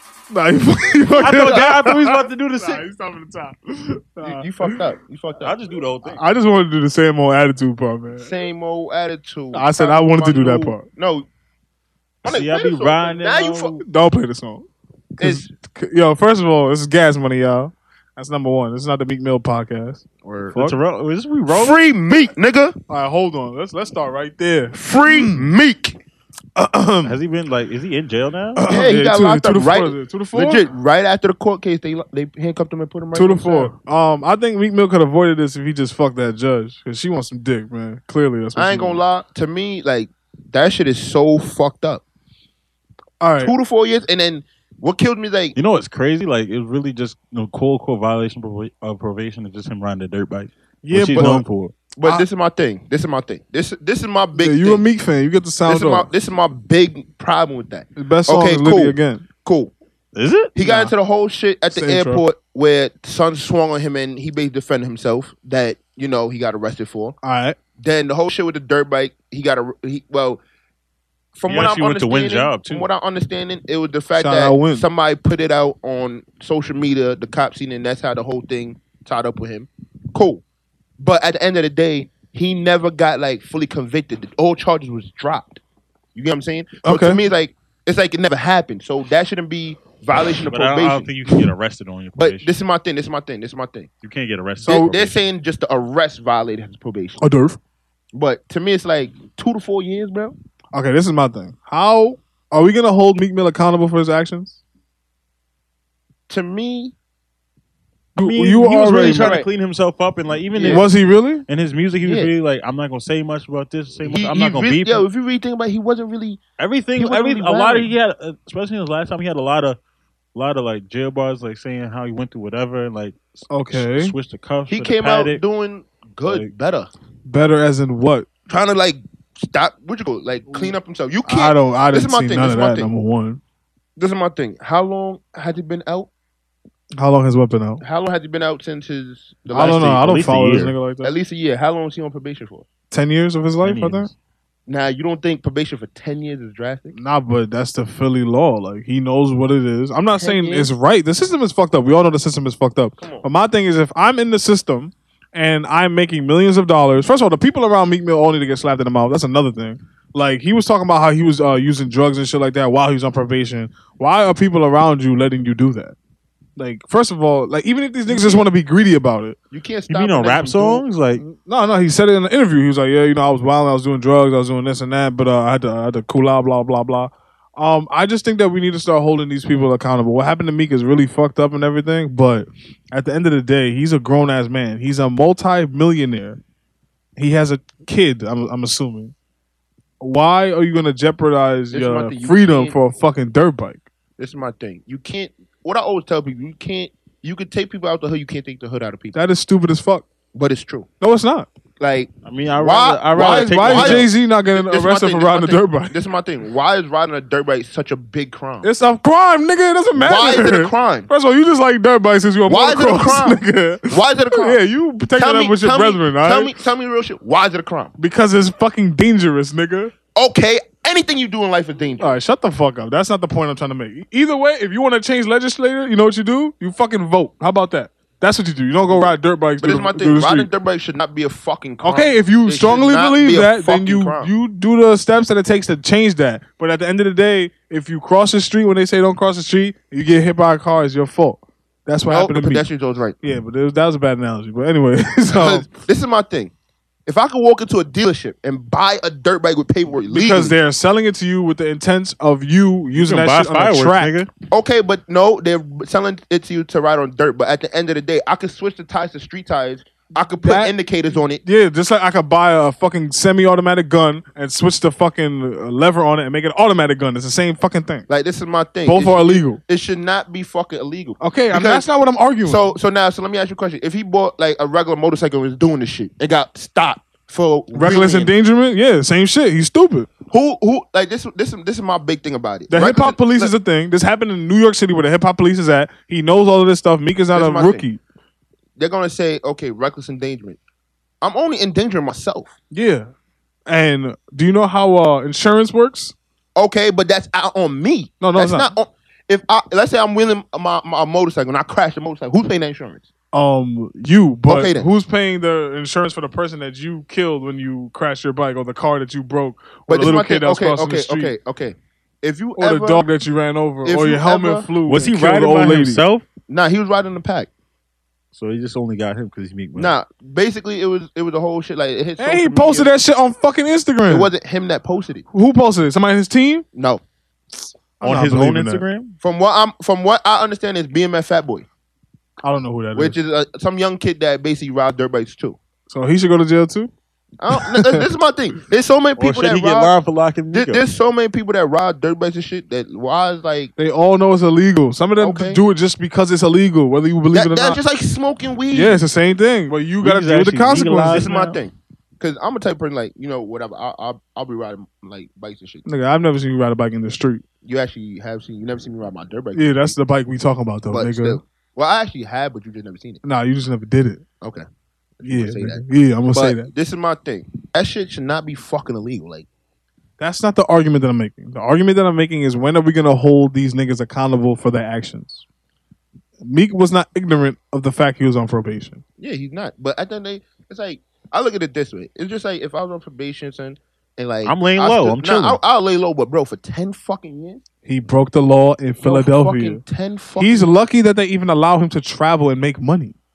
Nah, you, fuck- you I fucked know up. Dad Breeze about to do the Nah, shit. he's stopping the top. You, Nah. you fucked up. You fucked I up. just do the whole thing. I just wanted to do the same old attitude part, man. Same old attitude. I said I wanted to do that Manu- part. No. My See, nigga, I be play the song. riding in Now my you new- fuck. Don't play the song. It's, C- Yo, first of all, this is gas money, y'all. That's number one. This is not the Meek Mill podcast. word. The Toronto, is we rolling? Free meat, nigga. All right, hold on. Let's let's start right there. Free meek. Has he been like? Is he in jail now? Uh, Yeah, he got two, locked two up to right- four. Two to four. Legit, right after the court case, they they handcuffed him and put him right Two to in the cell. four. Um, I think Meek Mill could have avoided this if he just fucked that judge because she wants some dick, man. Clearly, that's what I ain't gonna lie. To me, like that shit is so fucked up. All right, Two to four years, and then what killed me is like You know what's crazy? Like it was really just you know, cool, cool violation provo- of probation and just him riding the dirt bike. yeah, which he's but known for. But I- this is my thing. This is my thing. This this is my big. yeah, you a thing. Meek fan. You get the This sound is my off. this is my big problem with that. His best song Okay, is Libby cool. again. Cool. Is it? He got into the whole shit at the Same truck. airport where Son swung on him and he basically defended himself. That you know he got arrested for. All right, Then the whole shit with the dirt bike. He got a he, well. From He what I'm actually went to Win understanding, Job, too. from what I'm understanding, it was the fact Shout out Win. that somebody put it out on social media, the cop scene, and that's how the whole thing tied up with him. Cool, but at the end of the day, he never got like fully convicted. The whole charges was dropped. You get what I'm saying? So Okay. To me, like it's like it never happened. So that shouldn't be violation of But I don't, probation. I don't think you can get arrested on your but probation. this is my thing. This is my thing. This is my thing. you can't get arrested. So on they're probation. saying just the arrest violated his probation. a derf. But to me, it's like two to four years, bro. Okay, this is my thing. How are we gonna hold Meek Mill accountable for his actions? To me, I You, mean, you he was already really trying to right. clean himself up, and like even Yeah. in, was he really? in his music, he was Yeah. really like, "I'm not gonna say much about this. Say much. he, I'm he not gonna really- beep." yo, him. if you really think about, it, he wasn't really. everything, he wasn't every really a lot of violent. he had, uh, especially his last time, he had a lot of, a lot of like jail bars, like saying how he went through whatever, and like s- Okay. s- switched the cuffs. He for the came out paddock. doing good, Like- better, Better as in what? trying to like stop. What you call it? like clean up himself? You I can't. don't. I This didn't is my see thing, none this of is my that. thing. Number one. This is my thing. How long had he been out? How long has weapon out? How long had he been out since his? The I don't know. year. I At don't least a follow this year. nigga like At that. least a year. How long was he on probation for? Ten years of his life, I Indians. think. Now you don't think probation for ten years is drastic? Nah, but that's the Philly law. Like he knows what it is. I'm not Heck saying yeah. it's right. The system is fucked up. We all know the system is fucked up. Come on. But my thing is, if I'm in the system and I'm making millions of dollars, first of all, the people around Meek Mill all need to get slapped in the mouth. That's another thing. Like he was talking about how he was uh, using drugs and shit like that while he was on probation. Why are people around you letting you do that? Like, first of all, like even if these niggas just want to be greedy about it, You can't You stop. mean on a rap nigga from doing- songs? Like no, no, he said it in the interview. He was like, "Yeah, you know, I was wild, I was doing drugs, I was doing this and that, but uh, I had to, I had to cool out, blah, blah, blah." Um, I just think that we need to start holding these people accountable. What happened to Meek is really fucked up and everything, but at the end of the day, he's a grown ass man. He's a multi-millionaire. He has a kid. I'm, I'm assuming. Why are you gonna jeopardize This your one thing you freedom can't- for a fucking dirt bike? This is my thing. You can't. What I always tell people, you can't. You can take people out the hood. You can't take the hood out of people. That is stupid as fuck. But it's true. No, it's not. Like I mean, I Why- rather, I rather Why, take why the is hit. Jay Z not getting this is my arrested for thing, this is my riding a thing. dirt bike? This is my thing. Why is riding a dirt bike such a big crime? It's a crime, nigga. It doesn't matter. Why is it a crime? First of all, you just like dirt bikes since you were Why is it a motocross, crime? nigga. Why is it a crime? Yeah, you take that up with your tell brethren, me, all tell right? me, tell me real shit. Why is it a crime? Because it's fucking dangerous, nigga. Okay, anything you do in life is dangerous. All right, shut the fuck up. That's not the point I'm trying to make. E- Either way, if you want to change legislator, you know what you do? You fucking vote. How about that? That's what you do. You don't go ride dirt bikes but through it's the, my through thing. the Riding street. dirt bike should not be a fucking crime. Okay, if It you should strongly not be believe a that, then fucking you crime. you do the steps that it takes to change that. But at the end of the day, if you cross the street when they say don't cross the street, you get hit by a car. It's your fault. That's what Oh, happened the to me. Oh. pedestrian zone's right. Yeah, but it was, that was a bad analogy. But anyway, so 'Cause this is my thing. If I could walk into a dealership and buy a dirt bike with paperwork, because legally- they're selling it to you with the intent of you using can that buy shit on fireworks, a track. nigga. okay, but no, they're selling it to you to ride on dirt. But at the end of the day, I could switch the tires to street tires. I could put That- indicators on it. Yeah, just like I could buy a fucking semi-automatic gun and switch the fucking uh, lever on it and make it an automatic gun. It's the same fucking thing. Like this is my thing. Both it, are illegal. it should not be fucking illegal. Okay, I mean, Because- that's not what I'm arguing. So so now so let me ask you a question. If he bought like a regular motorcycle and was doing this shit and got stopped for reckless wheeling, endangerment, yeah, same shit. He's stupid. who who like this this this is my big thing about it. The hip Reckless- hop police is a thing. This happened in New York City where the hip hop police is at. He knows all of this stuff. Meek is not That's a my thing. rookie. they're gonna say okay reckless endangerment. I'm only endangering myself. Yeah. And do you know how uh, insurance works? Okay, but that's out on me. No, no, that's it's not. on. If I let's say I'm wheeling my, my motorcycle and I crash the motorcycle, who's paying the insurance? Um, you, but Okay, then. who's paying the insurance for the person that you killed when you crashed your bike, or the car that you broke, or But the this little my thing. kid that was okay, crossing okay, the street, okay, okay. If you or ever the dog that you ran over, if or you your helmet ever- flew? Was he and killed riding the old by lady. himself? nah, he was riding the pack. So he just only got him because he's meek. Nah, basically it was it was a whole shit like it hit. And he social posted media. that shit on fucking Instagram. It wasn't him that posted it. Who posted it? Somebody on his team? No, I'm on not his own believing that. Instagram. from what I'm from what I understand is BMF Fat Boy, I don't know who that is. which is uh, some young kid that basically robbed dirt bikes too. So he should go to jail too. I don't, this is my thing. There's so many Or people should that he get rob. live for locking There, Nico? there's so many people that ride dirt bikes and shit that why is like They all know it's illegal. Some of them Okay. do it just because it's illegal, whether you believe that, it or that's not. just like smoking weed. yeah, it's the same thing. But you We got to just deal with the actually legalized consequences. this is my now. thing. Cause I'm a type of person like you know whatever. I, I I'll be riding like bikes and shit. Nigga, I've never seen you ride a bike in the street. You actually have seen. You never seen me ride my dirt bike. Yeah, that's the bike we talking about though, but nigga. still. Well, I actually have, but you just never seen it. Nah, you just never did it. Okay. Yeah, say nigga. yeah, I'm gonna say that. But this is my thing. That shit should not be fucking illegal. Like That's not the argument that I'm making. The argument that I'm making is when are we gonna hold these niggas accountable for their actions? Meek was not ignorant of the fact he was on probation. Yeah, he's not. But at the end of the day, it's like I look at it this way. It's just like if I was on probation son, and like I'm laying I low. still- I'm nah, chilling. I'll, I'll lay low, but bro, for ten fucking years, He broke the law in Yo, Philadelphia. fucking ten fucking He's lucky that they even allow him to travel and make money.